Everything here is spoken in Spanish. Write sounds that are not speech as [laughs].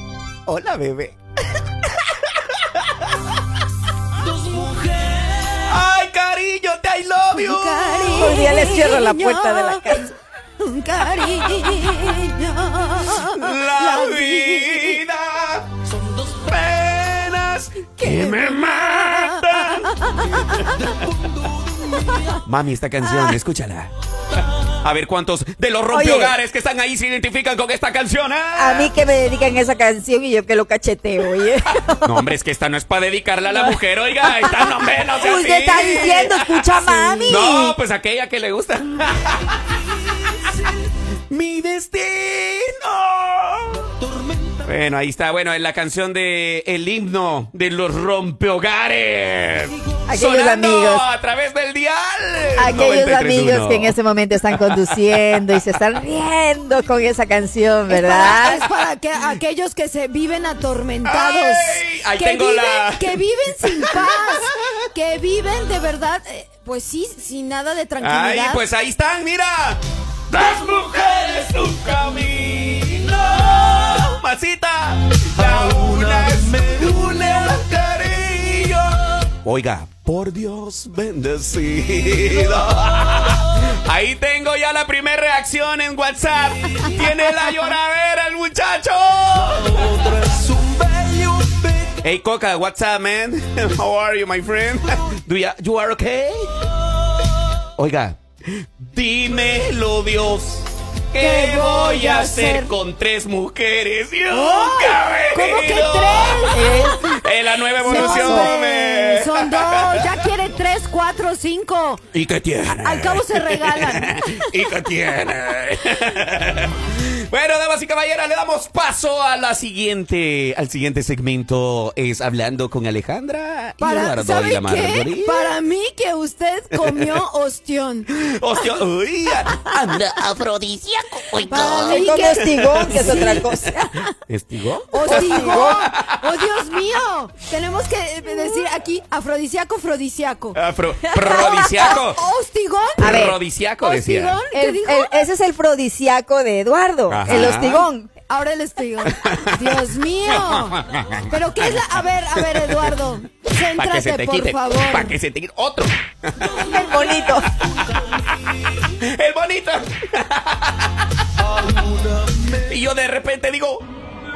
Hola, bebé. Dos mujeres. ¡Ay, cariño, te I love you! Cariño. Un día le cierro la puerta de la casa. Un cariño. La vida Son dos penas que me matan. [laughs] Mami, esta canción, escúchala. A ver cuántos de los rompehogares que están ahí se identifican con esta canción. ah? A mí que me dedican esa canción y yo que lo cacheteo, oye. No, hombre, es que esta no es para dedicarla a la mujer, oiga. Esta no, hombre, no sea [laughs] Uy, ¿qué así. está diciendo? Escucha, mami. No, pues aquella que le gusta. [laughs] Mi destino. Bueno, ahí está. Bueno, es la canción de el himno de los rompehogares. [laughs] Aquellos Sonando amigos. a través del dial. Aquellos 93.1. amigos que en ese momento están conduciendo y se están riendo con esa canción, ¿verdad? Es para, es para que aquellos que se viven atormentados. Ay, ahí que, tengo viven, la- que viven sin paz. Que viven de verdad, eh, pues sí, sin nada de tranquilidad. Ay, pues ahí están, mira. Las mujeres un camino. Masita. La una me une un cariño. Oiga, por Dios bendecido. Ahí tengo ya la primera reacción en WhatsApp. Tiene la lloradera el muchacho. Hey Coca, what's up, man? [laughs] How are you, my friend? [laughs] Do you, you are okay? Oiga, dímelo Dios. ¿Qué voy a hacer con tres mujeres y un ¿Cómo que cabello? tres? Es la nueva No, evolución. hombre, hombre. son dos, ya quiere tres, cuatro, cinco. ¿Y qué tiene? Al cabo se regalan. [laughs] ¿Y qué tiene? Bueno, damas y caballeras, le damos paso a la siguiente, al siguiente segmento es hablando con Alejandra y Para, Eduardo y ¿sabe la qué? Margarita. Para mí que usted comió [laughs] ostión. Hostia, uy, anda, afrodisíaco. Uy, Para mí Con este que... hostigón, que es otra cosa. ¿Estigó? [laughs] ¡Hostigón! ¡Oh, Dios mío! Tenemos que eh, decir aquí afrodisíaco, afrodisíaco. [laughs] Afro, prodisiaco. ¿Hostigón? A ver, Prodisiaco, decía. ¿Hostigón? ¿Qué El- dijo? el- ese es el prodiciaco de Eduardo, Ajá. el hostigón. Ahora el hostigón. ¡Dios mío! ¿Pero qué es la...? A ver, a ver, Eduardo. Para que se Céntrate, te por quite. favor. Para que se te quite. Otro. El bonito. El bonito. y yo de repente digo,